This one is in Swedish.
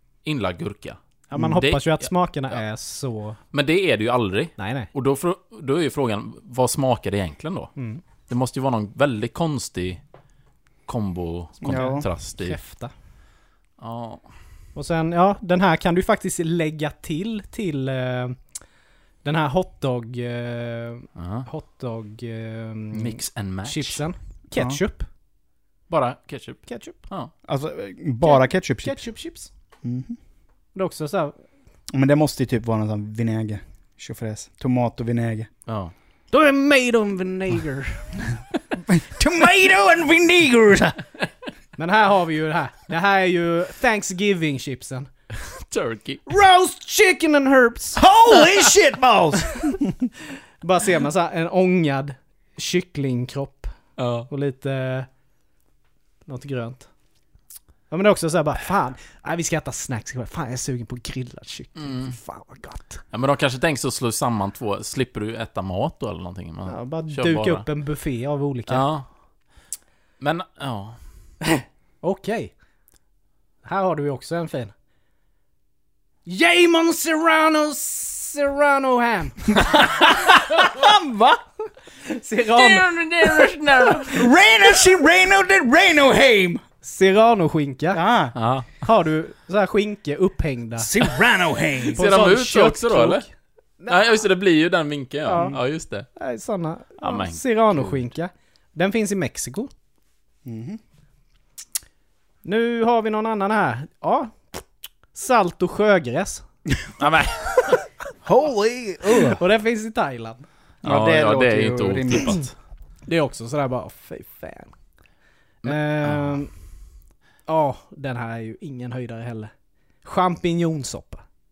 inlagd gurka. Ja, man Mm, det- hoppas ju att ja, smakerna är så... Men det är det ju aldrig. Nej, nej. Och då, frå- då är ju frågan, vad smakar det egentligen då? Mm. Det måste ju vara någon väldigt konstig kombo, kontrast i. Kräfta. Ja. Och sen, ja, den här kan du faktiskt lägga till till eh, den här hotdog... Eh, Aha. hotdog... Eh, Mm. Mix and match. Chipsen. Ketchup. Bara ketchup. Ketchup. Ja. Alltså, bara ketchup chips. Ketchup chips. Mhm. Det är också så här, Men det måste ju typ vara någon sån vinäger. Tjofräs. Tomat och vinäger. ja. Då är made on vinegar. Tomato and vinegar! Men här har vi ju det här. Det här är ju Thanksgiving chipsen. Turkey. Roast chicken and herbs! Holy shit balls! Bara ser man så här en ångad kycklingkropp Ja. och lite... eh, Något grönt. Ja men det är också såhär bara fan, nej, vi ska äta snacks ikväll. Fan jag är sugen på grillad kyckling. Fy Fan vad gott. ja. Men de kanske tänker sig att slå samman två, slipper du äta mat då eller någonting? Man Ja, bara kör duka upp en buffé av olika. Ja. Men, ja. Okej. Här har du ju också en fin. Jamon Serrano Serrano Ham. Va? Serrano, Raino Shirano de Rainoheim! Serrano skinka. Ah, ja. Har du så här skinke upphängda. Serranoheim! Ser en sån de ut så också då köttkrok. eller? Nej just det, det blir ju den vinkeln ja. Ja. Ja just det. Nej, såna. Ja, Ja, men Serrano skinka. Den finns i Mexiko. Mhm. Nu har vi någon annan här. Ja. Salt och sjögräs. Ja, men, Holy... Uh. Och den finns i Thailand. ja, det, ja, det är ju inte rimligt. otippat. Mm. Det är också sådär bara, fy fan. Ehm, ah. Ja, den här är ju ingen höjdare heller. Champinjonsoppa.